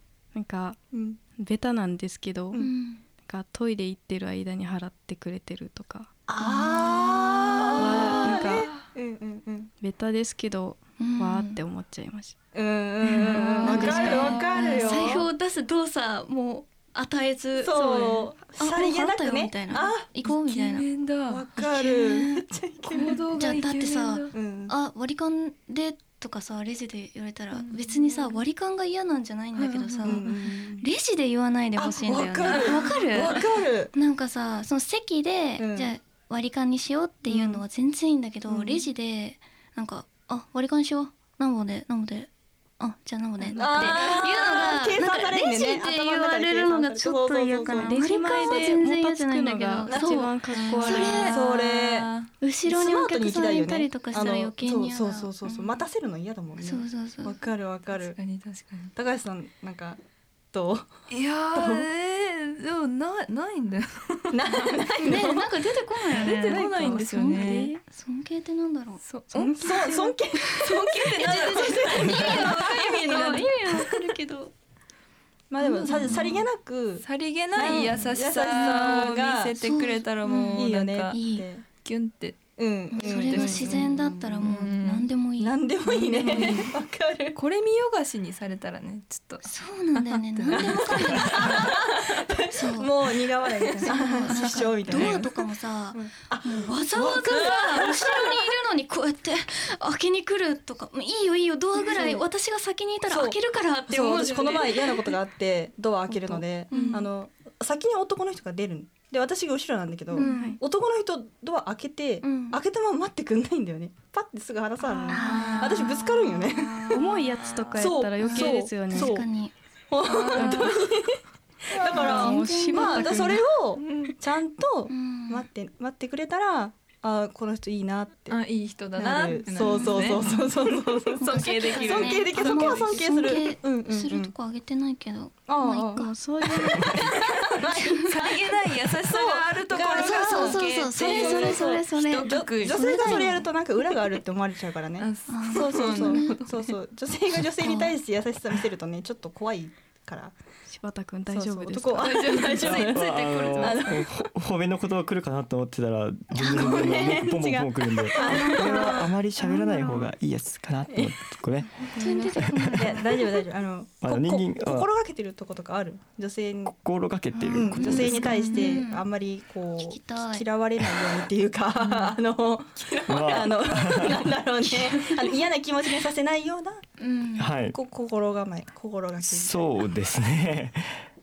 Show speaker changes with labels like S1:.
S1: うなんか
S2: うん
S1: ベタなんですけど、
S2: う
S3: うん
S1: なん
S3: ん
S1: かトイレ行ってる間に払ってくれてるとか
S2: あ
S1: なんか
S2: ーうんうんうん
S1: ベタですけど、
S3: うん
S1: わーって思っちゃいまし
S2: うんうんうんわかるわかるよ
S3: 財布を出す動作も与えず
S2: そう
S3: あ
S2: さりげなく
S3: もう払ったよ
S2: ね
S3: みたいな
S2: あ
S3: 行こうみたいな
S4: 面
S2: わ
S4: だ。
S2: かる
S4: 行動がイケメン
S3: じゃあだって
S2: う
S3: さ
S2: ん
S3: あ割り勘でとかさレジで言われたら、別にさ割り勘が嫌なんじゃないんだけどさ、
S2: うん
S3: レジで言わないでほしいんだよね
S2: あわかる
S3: わかる
S2: わかる
S3: なんかさその席で、
S2: うん
S3: じゃあ割り勘にしようっていうのは全然いいんだけど、
S2: うん
S3: レジでなんか「あ割り勘しよう何本で何本であじゃあ何本で」っていうのが
S2: あー計算されるん
S3: レ
S2: だよ
S3: ジ
S2: ね
S3: で言われるのがちょっと嫌かな
S2: 頭
S1: レジ前で
S3: 割り勘は全
S1: も
S3: 然嫌
S1: た
S3: じ
S1: つ
S3: ゃな
S1: く
S3: いんだ
S1: の
S3: け
S1: が
S3: ど
S1: 一番かっこ悪い
S3: それ
S2: それ
S3: 後ろにお客
S2: ス
S3: さ
S2: マートに行きた
S3: んいた
S2: いよね
S3: りとかしたら余計に嫌だ
S2: あのそうそうそうそう待たせるの嫌だもんね
S3: そうそうそう
S2: わかるわかる
S4: 確かに確かに。
S2: 高橋さんなんかどう
S4: いやー、えー、でもないないんだよ。
S2: な
S3: ねなんか出てこないよね
S4: 出てこないんですよね
S3: 尊敬尊敬ってなんだろう
S4: そうん
S2: 尊そう尊敬尊敬って何だろう
S3: 意味はわかるけど
S2: まあでもささりげなく
S4: さりげない優しさを見せてくれたらもう
S2: いいよね
S4: なん
S2: っ
S4: か
S3: いい
S2: て
S4: キュンって
S2: うん
S3: それが自然だったらもう
S4: うん
S3: 何でもいい
S2: なんでもいいねわかる
S4: これ見よがしにされたらねちょっと
S3: そうなんだよね 何でもかんでもそう
S2: もう苦笑いみたいな
S3: そう
S2: 失笑みたいな
S3: ドアとかもさ、もうわざわざさ後ろにいるのにこうやって開けに来るとかもういいよいいよドアぐらい私が先にいたら
S2: そう
S3: 開けるからって
S2: そう
S3: 思う
S2: 私この前嫌なことがあってドア開けるので、
S3: うん
S2: あの先に男の人が出るんで私が後ろなんだけど、
S3: うん
S1: はい
S2: 男の人ドア開けて、
S3: うん
S2: 開けたまま待ってくんないんだよねパッてすぐ離さない
S3: あー
S2: 私ぶつかるんよね
S1: 重いやつとかやったら余計ですよね
S2: そう
S3: 確かに
S2: だか
S1: あー
S2: ら
S1: もう柴
S2: ま
S1: 田
S2: あ
S1: 君
S2: それをちゃんと
S3: うん
S2: 待って待ってくれたらあこの人いいなって
S4: あいい人だな
S2: な
S4: ってな
S2: る
S4: る、ね、
S2: そうそうそうそうそうそうそう
S4: 尊敬できる
S2: 尊敬できるそこは尊敬する
S3: 尊敬
S2: うんうんうん
S3: するとこあげてないけど
S2: ああ
S3: まあいっか
S1: もうそういう
S4: さりげない優しさがあるところが
S3: そうそう
S4: 尊敬
S3: そう
S4: って
S3: それそ
S4: いう
S3: れそれそれ
S4: 一曲
S2: 女性がそれやるとなんか裏があるって思われちゃうからね
S4: あ
S2: そうそうそうそうそう女性が女性に対して優しさ見せるとねちょっと怖いから
S1: 柴田君大丈夫です
S2: そうそう男
S1: か
S2: は大丈夫大丈夫
S4: ついてくる
S5: あのほ褒めの言葉来るかなと思ってたら全然全然ボンボンボンボン来るんでこれはあまり喋らない方がいいやつかなって思ってこれね
S3: 全然出てこない
S2: いや大丈夫大丈夫あの
S5: あ
S2: こ
S5: 人間
S2: こ
S5: あ
S2: 心がけてるとことかある女性に
S5: 心がけて
S2: う
S5: る
S2: ん
S5: こと
S2: 女
S5: です
S2: 性
S5: か
S2: に対して
S3: うん
S2: あんまりこ
S3: 聞きた
S2: う
S3: い
S2: 嫌われないようにっていうかあ の あ
S5: は
S2: のなんだろうねあの嫌な気持ちにさせないような
S3: うん
S5: はい
S2: こ心構え心がけ
S5: そうですね